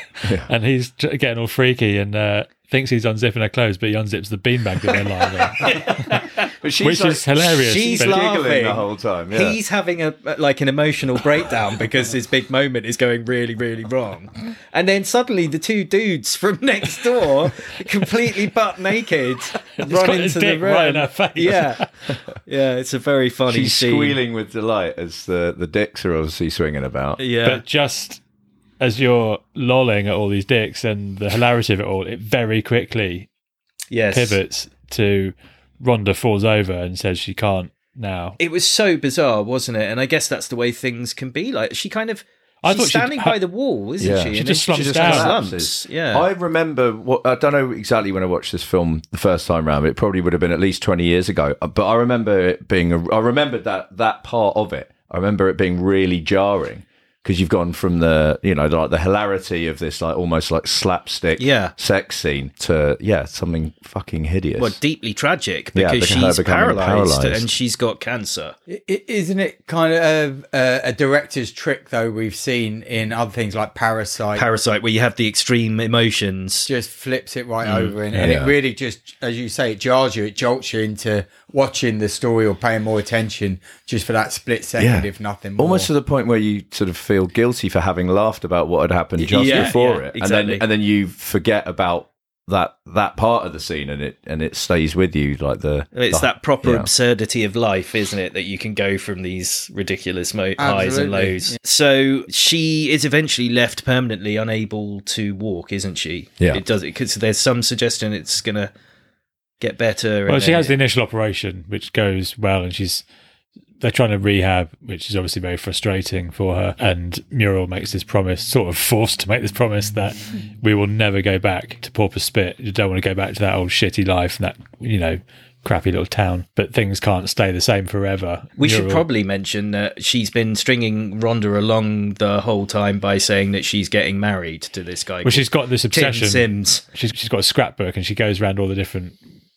Yeah. And he's j- getting all freaky and uh, thinks he's unzipping her clothes, but he unzips the beanbag that they're lying on. but she's which is hilarious. she's but- like- giggling the laughing. whole time. Yeah. He's having a like an emotional breakdown because his big moment is going really, really wrong. And then suddenly the two dudes from next door, completely butt naked, got run his into the dick room. right in her face. Yeah, yeah, it's a very funny She's scene. squealing with delight as the, the dicks are obviously swinging about. Yeah, But just as you're lolling at all these dicks and the hilarity of it all, it very quickly yes. pivots to Rhonda falls over and says she can't now. It was so bizarre, wasn't it? And I guess that's the way things can be. Like she kind of, I she's thought she'd- standing by the wall, isn't Yeah. she? She And just then slumps just down. collapses. slumps, yeah. I remember. What, I don't know exactly when I watched this film the first time round. It probably would have been at least twenty years ago. Uh, But I remember it being. A, I remember that that part of it. I remember it being really jarring because you've gone from the you know like the hilarity of this like almost like slapstick Yeah. sex scene to yeah something fucking hideous. well, deeply tragic Yeah, because because her she's becoming paralyzed paralysed. and she's got cancer. I- i- Isn't it kind of uh, a director's trick, though? We've seen in other things like Parasite, Parasite, where you have the extreme emotions. just flips it Mm. right over and, and Yeah. it really just as you say it jars you it jolts you into watching the story or paying more attention just for that split second if nothing more. Almost to the point where you sort of feel guilty for having laughed about what had happened just yeah, before yeah, it, and exactly. then and then you forget about that that part of the scene and it and it stays with you like the It's the- that proper yeah. absurdity of life, isn't it? That you can go from these ridiculous mo- highs Absolutely. and lows. So she is eventually left permanently unable to walk, isn't she? Yeah. It does it because there's some suggestion it's going to get better. and Well, she then has the it- initial operation, which goes well, and she's they're trying to rehab, which is obviously very frustrating for her. And Muriel makes this promise, sort of forced to make this promise that we will never go back to Pauper Spit. You don't want to go back to that old shitty life and that you know crappy little town. But things can't stay the same forever. We should Muriel- probably mention that she's been stringing Rhonda along the whole time by saying that she's getting married to this guy. Well, she's got this called Tim obsession. Sims. she's she's got a scrapbook and she goes around all the different